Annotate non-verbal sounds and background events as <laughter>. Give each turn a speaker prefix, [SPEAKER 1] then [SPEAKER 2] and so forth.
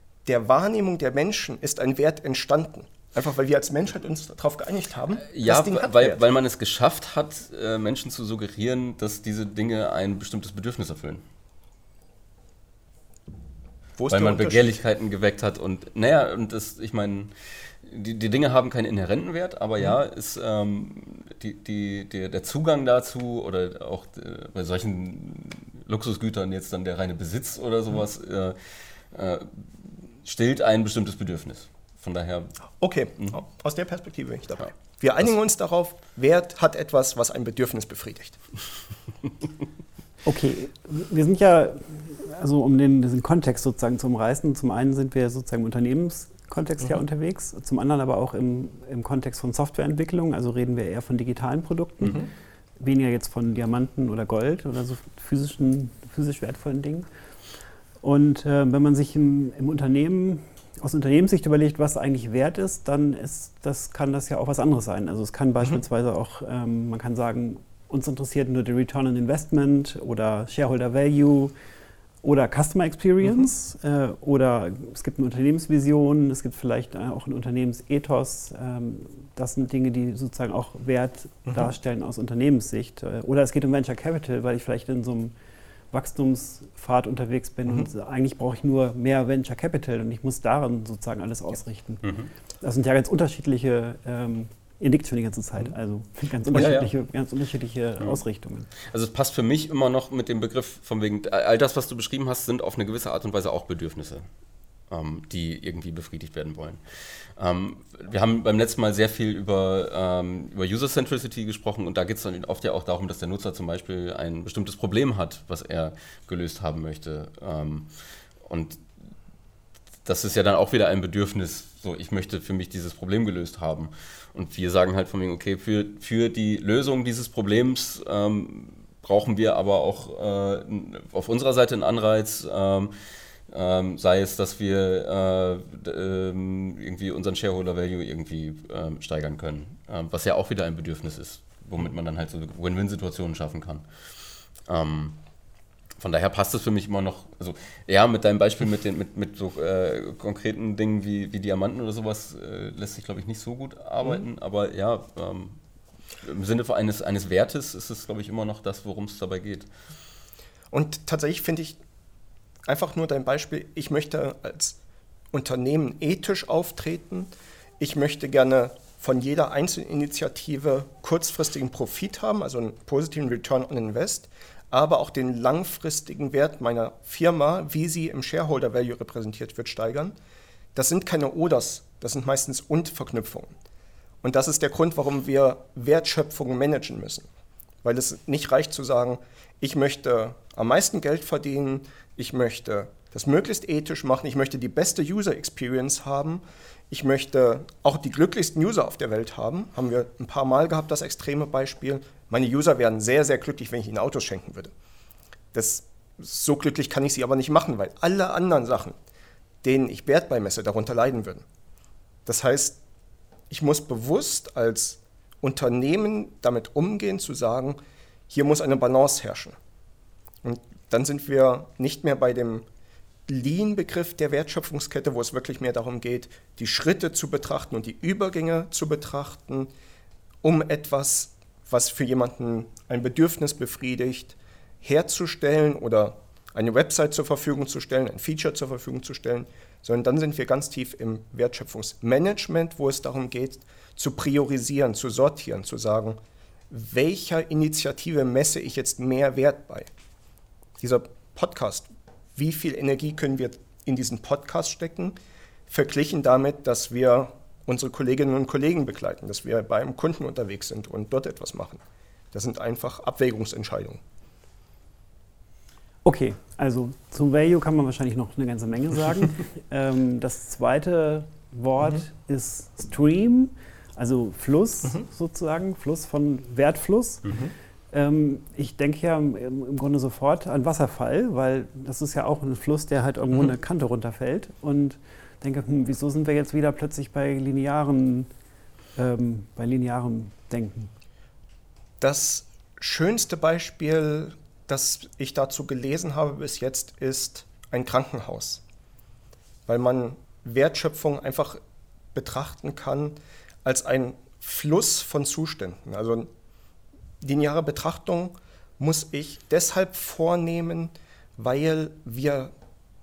[SPEAKER 1] der Wahrnehmung der Menschen ist ein Wert entstanden. Einfach weil wir als Menschheit uns darauf geeinigt haben.
[SPEAKER 2] Ja, weil, weil man es geschafft hat, äh, Menschen zu suggerieren, dass diese Dinge ein bestimmtes Bedürfnis erfüllen weil man Begehrlichkeiten geweckt hat und naja, und das, ich meine, die, die Dinge haben keinen inhärenten Wert, aber mhm. ja, ist ähm, die, die, die, der Zugang dazu oder auch äh, bei solchen Luxusgütern jetzt dann der reine Besitz oder sowas mhm. äh, äh, stillt ein bestimmtes Bedürfnis. Von daher.
[SPEAKER 1] Okay, mh. aus der Perspektive bin ich dabei. Ja. Wir einigen uns darauf, Wert hat etwas, was ein Bedürfnis befriedigt. <laughs>
[SPEAKER 3] okay, wir sind ja also um den, diesen Kontext sozusagen zu umreißen, zum einen sind wir sozusagen im Unternehmenskontext mhm. ja unterwegs, zum anderen aber auch im, im Kontext von Softwareentwicklung, also reden wir eher von digitalen Produkten, mhm. weniger jetzt von Diamanten oder Gold oder so physischen, physisch wertvollen Dingen. Und äh, wenn man sich im, im Unternehmen aus Unternehmenssicht überlegt, was eigentlich wert ist, dann ist das, kann das ja auch was anderes sein. Also es kann mhm. beispielsweise auch, ähm, man kann sagen, uns interessiert nur der Return on Investment oder Shareholder Value oder Customer Experience mhm. äh, oder es gibt eine Unternehmensvision, es gibt vielleicht äh, auch ein Unternehmensethos. Ähm, das sind Dinge, die sozusagen auch Wert mhm. darstellen aus Unternehmenssicht. Äh, oder es geht um Venture Capital, weil ich vielleicht in so einem Wachstumspfad unterwegs bin mhm. und eigentlich brauche ich nur mehr Venture Capital und ich muss daran sozusagen alles ausrichten. Mhm. Das sind ja ganz unterschiedliche ähm, Ihr nickt schon die ganze Zeit. Mhm. Also <laughs> ganz unterschiedliche, ja, ja. Ganz unterschiedliche ja. Ausrichtungen.
[SPEAKER 2] Also es passt für mich immer noch mit dem Begriff von wegen, all das, was du beschrieben hast, sind auf eine gewisse Art und Weise auch Bedürfnisse, ähm, die irgendwie befriedigt werden wollen. Ähm, wir haben beim letzten Mal sehr viel über, ähm, über User Centricity gesprochen und da geht es dann oft ja auch darum, dass der Nutzer zum Beispiel ein bestimmtes Problem hat, was er gelöst haben möchte. Ähm, und das ist ja dann auch wieder ein Bedürfnis, so ich möchte für mich dieses Problem gelöst haben. Und wir sagen halt von mir, okay, für, für die Lösung dieses Problems ähm, brauchen wir aber auch äh, auf unserer Seite einen Anreiz, ähm, ähm, sei es, dass wir äh, ähm, irgendwie unseren Shareholder Value irgendwie ähm, steigern können, ähm, was ja auch wieder ein Bedürfnis ist, womit man dann halt so Win-Win-Situationen schaffen kann. Von daher passt es für mich immer noch, also ja, mit deinem Beispiel mit, den, mit, mit so äh, konkreten Dingen wie, wie Diamanten oder sowas äh, lässt sich, glaube ich, nicht so gut arbeiten, mhm. aber ja, ähm, im Sinne eines, eines Wertes ist es, glaube ich, immer noch das, worum es dabei geht.
[SPEAKER 1] Und tatsächlich finde ich einfach nur dein Beispiel, ich möchte als Unternehmen ethisch auftreten, ich möchte gerne von jeder Einzelinitiative kurzfristigen Profit haben, also einen positiven Return on Invest aber auch den langfristigen Wert meiner Firma, wie sie im Shareholder Value repräsentiert wird, steigern. Das sind keine Oders, das sind meistens Und-Verknüpfungen. Und das ist der Grund, warum wir Wertschöpfung managen müssen. Weil es nicht reicht zu sagen, ich möchte am meisten Geld verdienen, ich möchte das möglichst ethisch machen, ich möchte die beste User Experience haben, ich möchte auch die glücklichsten User auf der Welt haben. Haben wir ein paar Mal gehabt, das extreme Beispiel. Meine User wären sehr, sehr glücklich, wenn ich ihnen Autos schenken würde. Das, so glücklich kann ich sie aber nicht machen, weil alle anderen Sachen, denen ich Wert beimesse, darunter leiden würden. Das heißt, ich muss bewusst als Unternehmen damit umgehen, zu sagen, hier muss eine Balance herrschen. Und dann sind wir nicht mehr bei dem Lean-Begriff der Wertschöpfungskette, wo es wirklich mehr darum geht, die Schritte zu betrachten und die Übergänge zu betrachten, um etwas was für jemanden ein Bedürfnis befriedigt, herzustellen oder eine Website zur Verfügung zu stellen, ein Feature zur Verfügung zu stellen, sondern dann sind wir ganz tief im Wertschöpfungsmanagement, wo es darum geht, zu priorisieren, zu sortieren, zu sagen, welcher Initiative messe ich jetzt mehr Wert bei? Dieser Podcast, wie viel Energie können wir in diesen Podcast stecken, verglichen damit, dass wir unsere Kolleginnen und Kollegen begleiten, dass wir beim Kunden unterwegs sind und dort etwas machen. Das sind einfach Abwägungsentscheidungen.
[SPEAKER 3] Okay, also zum Value kann man wahrscheinlich noch eine ganze Menge sagen. <laughs> ähm, das zweite Wort mhm. ist Stream, also Fluss mhm. sozusagen, Fluss von Wertfluss. Mhm. Ähm, ich denke ja im, im, Grunde sofort an Wasserfall, weil das ist ja auch ein Fluss, der halt irgendwo mhm. eine Kante runterfällt. Und denke, hm, wieso sind wir jetzt wieder plötzlich bei linearen, ähm, bei linearem Denken?
[SPEAKER 1] Das schönste Beispiel, das ich dazu gelesen habe bis jetzt, ist ein Krankenhaus. Weil man Wertschöpfung einfach betrachten kann als ein Fluss von Zuständen. Also lineare Betrachtung muss ich deshalb vornehmen, weil wir